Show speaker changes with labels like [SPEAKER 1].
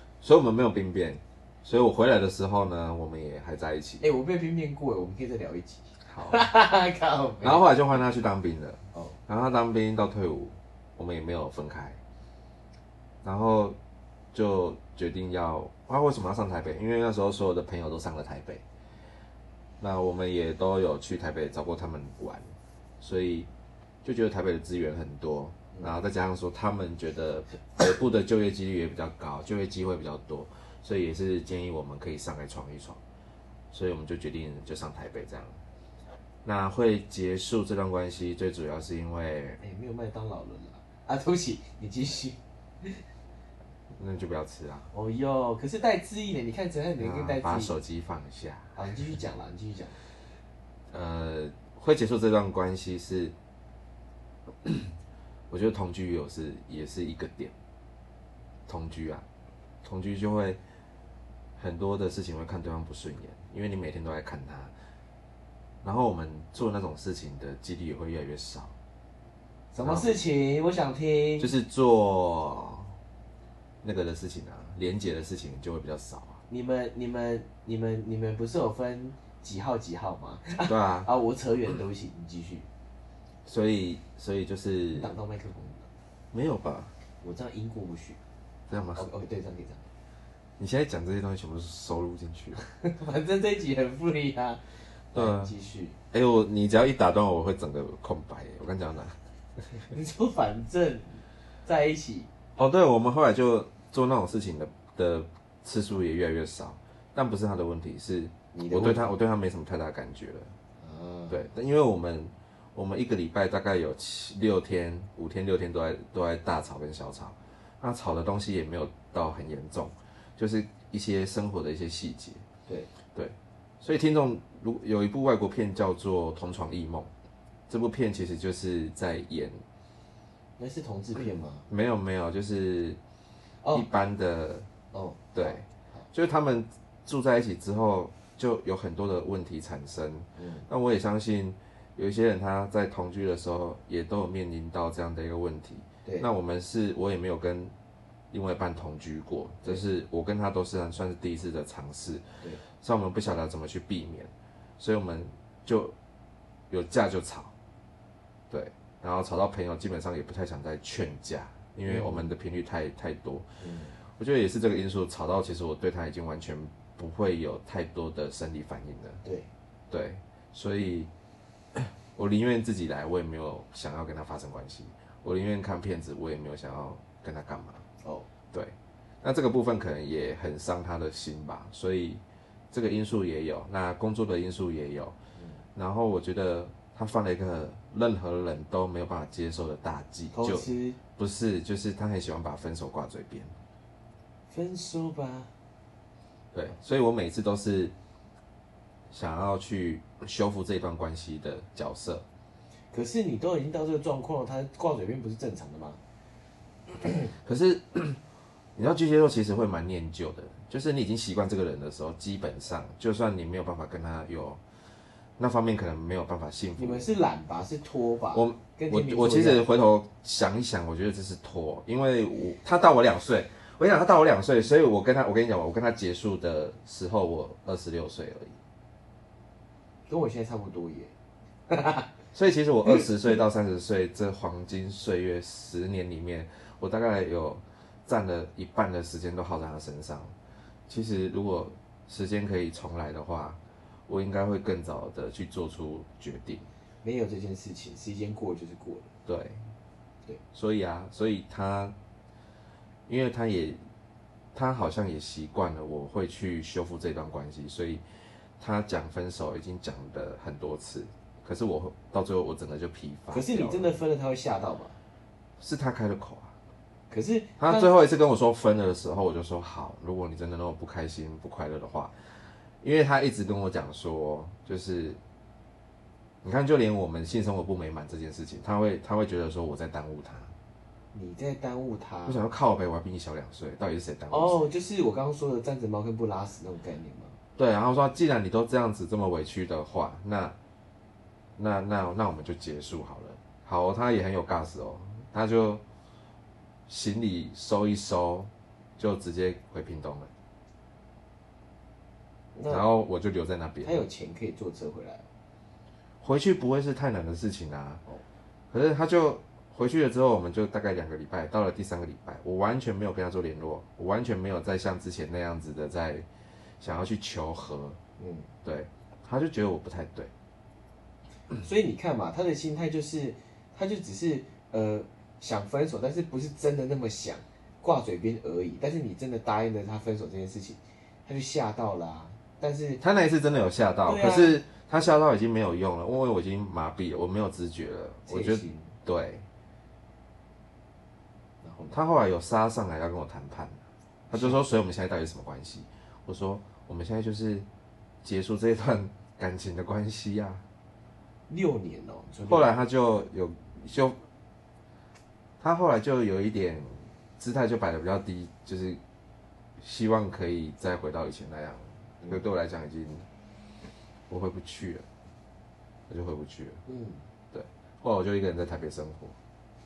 [SPEAKER 1] 所以我们没有兵变，所以我回来的时候呢，我们也还在一起
[SPEAKER 2] 哎、。我被兵变过，我们可以再聊一集。
[SPEAKER 1] 好，
[SPEAKER 2] 靠北，
[SPEAKER 1] 然后后来就换他去当兵了。
[SPEAKER 2] 哦，
[SPEAKER 1] 然后他当兵到退伍，我们也没有分开，然后就决定要他为什么要上台北？因为那时候所有的朋友都上了台北，那我们也都有去台北找过他们玩，所以就觉得台北的资源很多，然后再加上说他们觉得北部的就业几率也比较高，就业机会比较多，所以也是建议我们可以上来闯一闯，所以我们就决定就上台北这样。那会结束这段关系，最主要是因为
[SPEAKER 2] 哎、没有麦当劳了啦。啊，对不起，你继续。
[SPEAKER 1] 那就不要吃啊，
[SPEAKER 2] 哦哟，可是带字意呢？你看陈汉典跟带
[SPEAKER 1] 啊把
[SPEAKER 2] 字意。
[SPEAKER 1] 手机放下。
[SPEAKER 2] 好，你继续讲啦，你继续讲。
[SPEAKER 1] 呃，会结束这段关系是， 我觉得同居有是也是一个点，同居啊，同居就会很多的事情会看对方不顺眼，因为你每天都在看他，然后我们做那种事情的几率也会越来越少，
[SPEAKER 2] 什么事情？我想听。
[SPEAKER 1] 就是做那个的事情啊，连结的事情就会比较少啊，
[SPEAKER 2] 你们、你们、你们、你们不是有分几号几号吗？
[SPEAKER 1] 对啊，
[SPEAKER 2] 啊，我扯远，对不起，你继续。
[SPEAKER 1] 所以所以就是
[SPEAKER 2] 你挡到麦克风了，
[SPEAKER 1] 没有吧？
[SPEAKER 2] 我这样音过不去。
[SPEAKER 1] 这样吗？
[SPEAKER 2] 哦哦，对，这样可以这
[SPEAKER 1] 你现在讲这些东西全部是收录进去。
[SPEAKER 2] 样。 反正这一集很 free 啊。
[SPEAKER 1] 对啊
[SPEAKER 2] 来继续。
[SPEAKER 1] 哎、我你只要一打断我，我会整个空白耶。我刚讲到哪？
[SPEAKER 2] 你说反正在一起，
[SPEAKER 1] 哦，对，我们后来就做那种事情的的次数也越来越少，但不是他的问题，是
[SPEAKER 2] 你的
[SPEAKER 1] 我对
[SPEAKER 2] 问
[SPEAKER 1] 他我嗯对他没什么太大感觉了。
[SPEAKER 2] 啊，
[SPEAKER 1] 对，但因为我们我们一个礼拜大概有七六天、五天、六天都在都在大吵跟小吵，那吵的东西也没有到很严重，就是一些生活的一些细节。
[SPEAKER 2] 对，
[SPEAKER 1] 所以听众如有一部外国片叫做《同床异梦》，这部片其实就是在演
[SPEAKER 2] 那是同志片吗？
[SPEAKER 1] 没有没有，就是
[SPEAKER 2] 哦
[SPEAKER 1] 一般的、
[SPEAKER 2] 哦，
[SPEAKER 1] 对，就是他们住在一起之后就有很多的问题产生。
[SPEAKER 2] 嗯，
[SPEAKER 1] 那我也相信有一些人他在同居的时候也都有面临到这样的一个问题。
[SPEAKER 2] 对，
[SPEAKER 1] 那我们是我也没有跟另外一半同居过，
[SPEAKER 2] 对
[SPEAKER 1] 就是我跟他都是算是第一次的尝试，
[SPEAKER 2] 对，
[SPEAKER 1] 所以我们不晓得怎么去避免，所以我们就有架就吵，对，然后吵到朋友基本上也不太想再劝架，因为我们的频率太太多，
[SPEAKER 2] 嗯
[SPEAKER 1] 我觉得也是这个因素，吵到其实我对他已经完全不会有太多的生理反应了，
[SPEAKER 2] 对，
[SPEAKER 1] 对，所以 我宁愿自己来，我也没有想要跟他发生关系，我宁愿看片子，我也没有想要跟他干嘛。
[SPEAKER 2] 哦，
[SPEAKER 1] 对，那这个部分可能也很伤他的心吧，所以这个因素也有，那工作的因素也有。然后我觉得他犯了一个任何人都没有办法接受的大忌，
[SPEAKER 2] 偷
[SPEAKER 1] 就
[SPEAKER 2] 吃，
[SPEAKER 1] 不是就是他很喜欢把分手挂嘴边。
[SPEAKER 2] 分手吧。
[SPEAKER 1] 对，所以我每次都是想要去修复这段关系的角色。
[SPEAKER 2] 可是你都已经到这个状况了，他挂嘴边不是正常的吗？
[SPEAKER 1] 可是 你知道巨蟹座其实会蛮念旧的，就是你已经习惯这个人的时候，基本上就算你没有办法跟他有那方面可能没有办法幸
[SPEAKER 2] 你
[SPEAKER 1] 福，
[SPEAKER 2] 们是懒吧，是拖吧？
[SPEAKER 1] 我
[SPEAKER 2] 跟
[SPEAKER 1] 我
[SPEAKER 2] 天秤座
[SPEAKER 1] 我其
[SPEAKER 2] 一
[SPEAKER 1] 实
[SPEAKER 2] 样
[SPEAKER 1] 回头想一想，我觉得这是拖，因为我他大我两岁，我跟你讲他大我两岁，所以我跟他我跟你讲，我跟他结束的时候我二十六岁而已，
[SPEAKER 2] 跟我现在差不多耶。
[SPEAKER 1] 所以其实我
[SPEAKER 2] 嗯
[SPEAKER 1] 二十岁到三十岁这黄金岁月十年里面，我大概有占了一半的时间都耗在他身上。其实如果时间可以重来的话，我应该会更早的去做出决定。
[SPEAKER 2] 没有这件事情，时间过就是过了。
[SPEAKER 1] 对，
[SPEAKER 2] 对，
[SPEAKER 1] 所以啊，所以他，因为他也，他好像也习惯了我会去修复这段关系，所以他讲分手已经讲了很多次，可是我到最后我整个就疲乏掉了。
[SPEAKER 2] 可是你真的分了，他会吓到吧？
[SPEAKER 1] 是他开的口啊，
[SPEAKER 2] 可是
[SPEAKER 1] 他最后一次跟我说分了的时候，我就说好，如果你真的那么不开心、不快乐的话，因为他一直跟我讲说，就是。你看，就连我们性生活不美满这件事情，他会他会觉得说我在耽误他，
[SPEAKER 2] 你在耽误他
[SPEAKER 1] 我。想要靠背，我还比你小两岁，到底是谁耽误谁？
[SPEAKER 2] 哦，就是我刚刚说的站着猫跟不拉屎那种概念吗？
[SPEAKER 1] 对，然后说既然你都这样子这么委屈的话，那那那那我们就结束好了。好、他也很有 gas 哦，他就行李收一收，就直接回屏东了。然
[SPEAKER 2] 那
[SPEAKER 1] 后我就留在那边
[SPEAKER 2] 他。有钱可以坐车回来，
[SPEAKER 1] 回去不会是太难的事情啊
[SPEAKER 2] 哦。
[SPEAKER 1] 可是他就回去了之后，我们就大概两个礼拜，到了第三个礼拜，我完全没有跟他做联络，我完全没有再像之前那样子的在想要去求和。
[SPEAKER 2] 嗯，
[SPEAKER 1] 对，他就觉得我不太对。
[SPEAKER 2] 所以你看嘛，他的心态就是，他就只是呃想分手，但是不是真的那么想，挂嘴边而已。但是你真的答应了他分手这件事情，他就吓到啦、但是
[SPEAKER 1] 他那一次真的有吓到，
[SPEAKER 2] 嗯对啊
[SPEAKER 1] 可是他吓到已经没有用了，因为我已经麻痹了，我没有知觉了。我觉
[SPEAKER 2] 窃
[SPEAKER 1] 得
[SPEAKER 2] 喜
[SPEAKER 1] 对
[SPEAKER 2] 然后呢
[SPEAKER 1] 他后来有杀上来要跟我谈判，他就说：“所以我们现在到底什么关系？”我说：“我们现在就是结束这一段感情的关系呀、
[SPEAKER 2] 六年哦、你说六
[SPEAKER 1] 后来他就有就，他后来就有一点姿态就摆的比较低，就是希望可以再回到以前那样。
[SPEAKER 2] 嗯
[SPEAKER 1] 就对我来讲已经我回不去了，我就回不去了。
[SPEAKER 2] 嗯，
[SPEAKER 1] 后来我就一个人在台北生活。